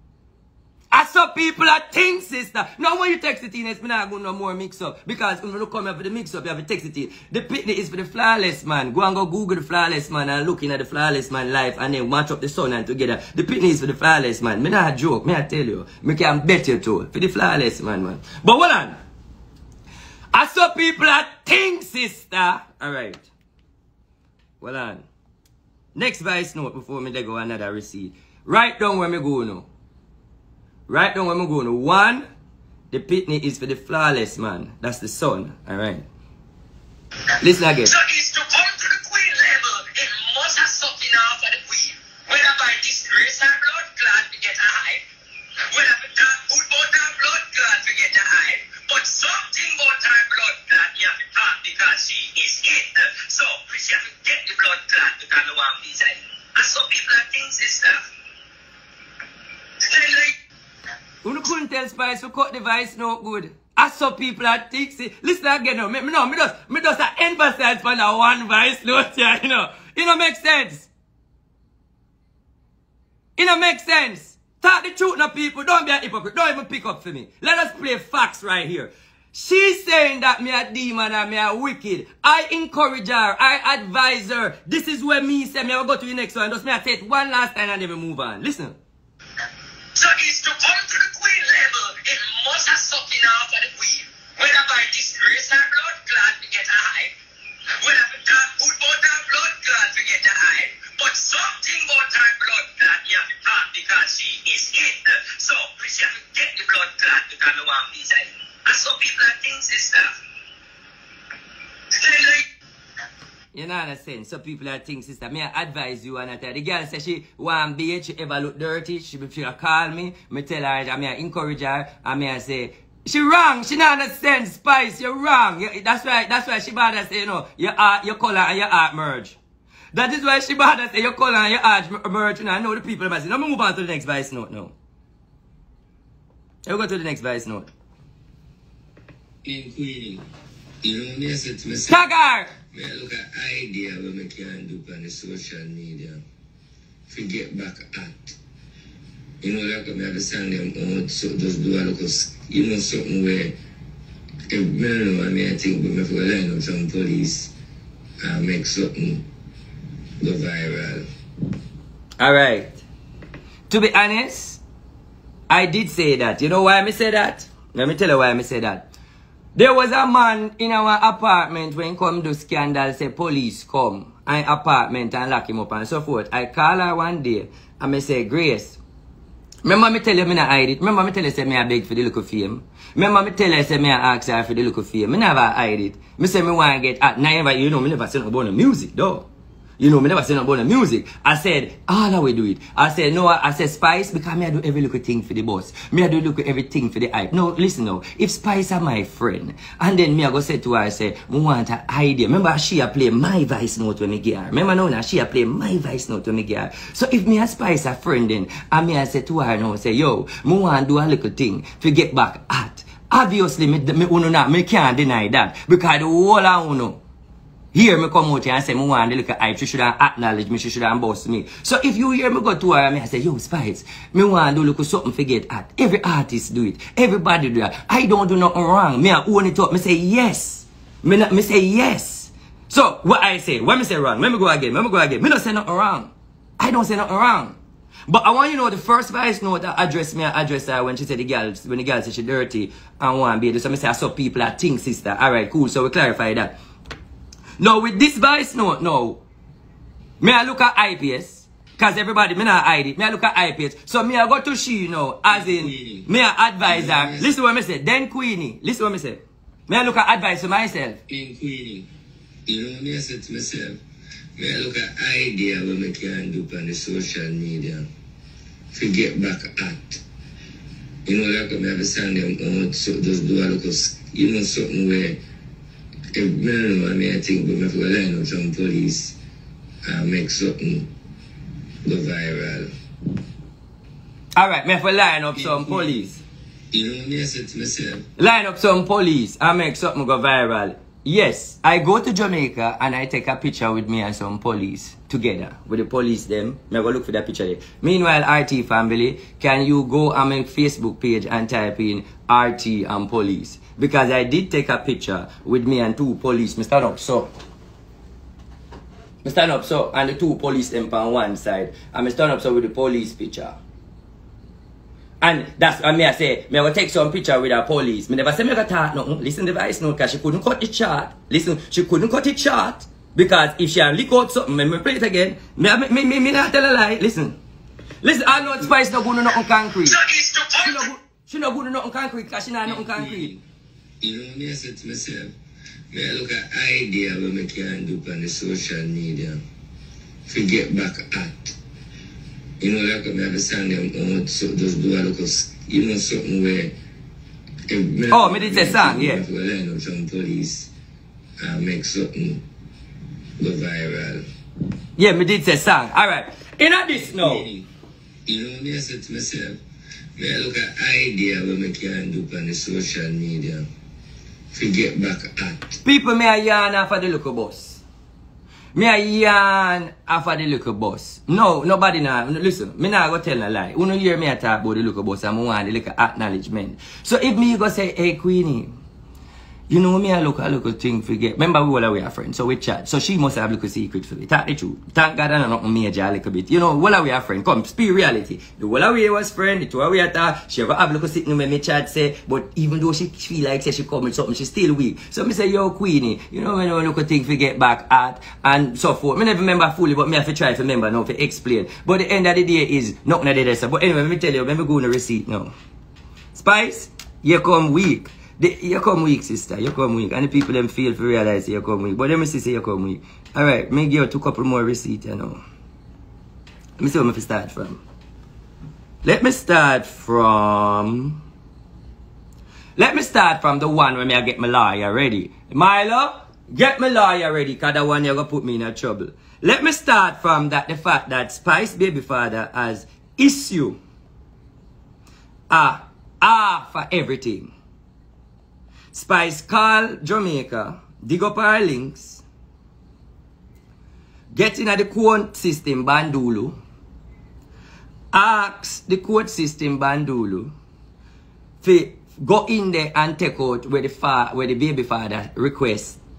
I saw people that think, sister. Now when you text it in, it's not going no more mix up. Because when you come here for the mix up, you have to text it in. The pitney is for the flawless man. Go and go Google the flawless man and looking at the flawless man life and then match up the sun and together. The pitney is for the flawless man. Me not joke, me I tell you. Me can bet you too. For the flawless man, man. But hold on. I saw people that think, sister. Alright. Hold uh, on. Next voice note before me they go another receipt. Write down where me go now. Write down where me go now. One, the pitney is for the flawless man. That's the sun. Alright. Listen again. So blood clot because we want these. And some people are things like, Who couldn't tell Spice to cut the voice no good. I saw people think see. Listen again now. Me, no, me just me just emphasize for that one voice note here, you know. It don't make sense. It don't make sense. Talk the truth now, people. Don't be a hypocrite. Don't even pick up for me. Let us play facts right here. She's saying that me a demon and me a wicked. I encourage her. I advise her. This is where me say me I will go to the next one. Just me I say it one last time and then we move on. Listen. So it's to come to the queen level, it must have something off of the queen. Whether by disgrace or blood clot to get a hype. Whether by that good about her blood clot to get a hype. But something about her blood clot you have to talk because she is it. So we to get the blood clot because we want these. Some people. Then like, You know what I'm saying? Some people are think, sister, me I advise you and I tell the girl say she want beard, she ever look dirty, she be she call me, me tell her, I mean I encourage her, and me I say, she wrong, she not understand spice, you're wrong. You- that's why that's why she bother say, you know, your art, your color and your art merge. That is why she bother say your color and your art merge. You know, I know the people must say, let me move on to the next voice note now. Let me go to the next voice note. In Queenie. You know, me I said to myself, her! I look at idea what me can do on the social media. Forget back at. You know, like have to send them out, so just do a of, you know, something where, if me don't know, I mean, I think, me for line up some police and make something go viral. Alright. To be honest, I did say that. You know why I say that? Let me tell you why I say that. There was a man in our apartment when come do scandal, say police come and apartment and lock him up and so forth. I call her one day and me say, Grace, Remember me tell you me not hide it. Remember me tell you say me I beg for the look of fame. Remember me tell you say me I ask her for the look of fame. Me never hide it. Me say me want to get at never you know me never say nothing about the music though. You know, me never say nothing about the music. I said, all I will do it. I said, no, I said Spice because me I do every little thing for the boss. Me I do look everything for the hype. No, listen now. If Spice are my friend, and then me I go say to her, I say, me want to idea. Remember she a play my voice note when me get her. Remember now, now she a play my voice note when me get her. So if me a Spice a friend then, and me I say to her now, say, yo, me want do a little thing to get back at. Obviously, me, me, uno not, me can't deny that. Because the whole of uno, here me come out here and say me want the little hype, she should acknowledge me, she should boss me. So if you hear me go to her and me I say, yo, Spice, me want do little something forget at. Every artist do it. Everybody do that. I don't do nothing wrong. Me I own it up. Me say yes. Me, not, me say yes. So what I say, when me say wrong, let me go again, let me go again. Me not say nothing wrong. I don't say nothing wrong. But I want you to know the first voice note that address me, I address her when she said the girl, when the girl said she dirty and want be. So me say I saw people that think sister. Alright, cool. So we clarify that. Now with this voice note now, May I look at IPS. Cause everybody, me not hide it. Me I look at IPS. So me I go to she you know, as in, me I advise her. Listen what me say. Then Queenie. Listen what me say. Me I look at advice to myself. in Queenie. You know, me I said to myself, me I look at idea what me can do on the social media. to get back at. You know, like me have to send them out, so just do a of, you know, something where, If men know me, I think but if we line up some police and make something go viral. Alright, me for line up some police. You know me, I said to myself. Line up some police and make something go viral. Yes, I go to Jamaica and I take a picture with me and some police. Together. With the police them. Me go look for that picture there. Meanwhile, RT family, can you go on my Facebook page and type in RT and police? Because I did take a picture with me and two police. Me stand up so. Me stand up so and the two police them on one side. And me stand up so with the police picture. And that's what me I say, me I go take some picture with the police. Me never say me go talk nothing. Listen to the voice note cause she couldn't cut it short. Listen, she couldn't cut it short. Because if she had leak out something, me, me play it again. Me, me, me, me not tell a lie. Listen. Listen, I know Spice not good to nothing concrete. So it's the she, not good, she not good to nothing concrete because she not nothing concrete. You know, me I said to myself, me I look at idea what me can do on the social media to get back at. You know, like me understand them out, so just do a look of, you know, something where... If oh, me did say song, yeah. If we line up some police and make something... viral. Uh, yeah, me did say song. Alright. In a this now. You know, me I said to myself, me I look at idea what me can do on the social media. To get back at. People me a yarn of the local bus. Me a yarn of the local bus. No, nobody now. Listen, me not go tell a lie. Uno hear me a talk about the little bus and I want the little acknowledgement. So if me go say, hey Queenie, you know me I look a little thing forget. Remember we all away a friend, so we chat. So she must have a little secret for me. Talk the truth. Thank God I nothing major a little bit. You know, all away a friend. Come, speak reality. The whole away was friend, the two away at her. She ever have a little sitting with me chat say, but even though she feel like say she come with something, she still weak. So me say, yo Queenie, you know when I look a thing for get back at and so forth. Me never remember fully, but me have to try to remember now to explain. But the end of the day is nothing of the rest. But anyway, let me tell you, let me go on the receipt now. Spice, you come weak. The, you come weak, sister. You come weak. And the people them feel to realize you come weak. But let me see say you come weak. Alright, me give you two couple more receipts, you know. Let me see where fi start from. Let me start from Let me start from the one where me I get my lawyer ready. Milo, get my lawyer ready, cause that one you're gonna put me in a trouble. Let me start from that the fact that Spice Baby Father has issue Ah, ah for everything. Spice call Jamaica, dig up our links, get in the court system Bandulu, ask the court system Bandulu, fi go in there and take out where the fa- where the baby father request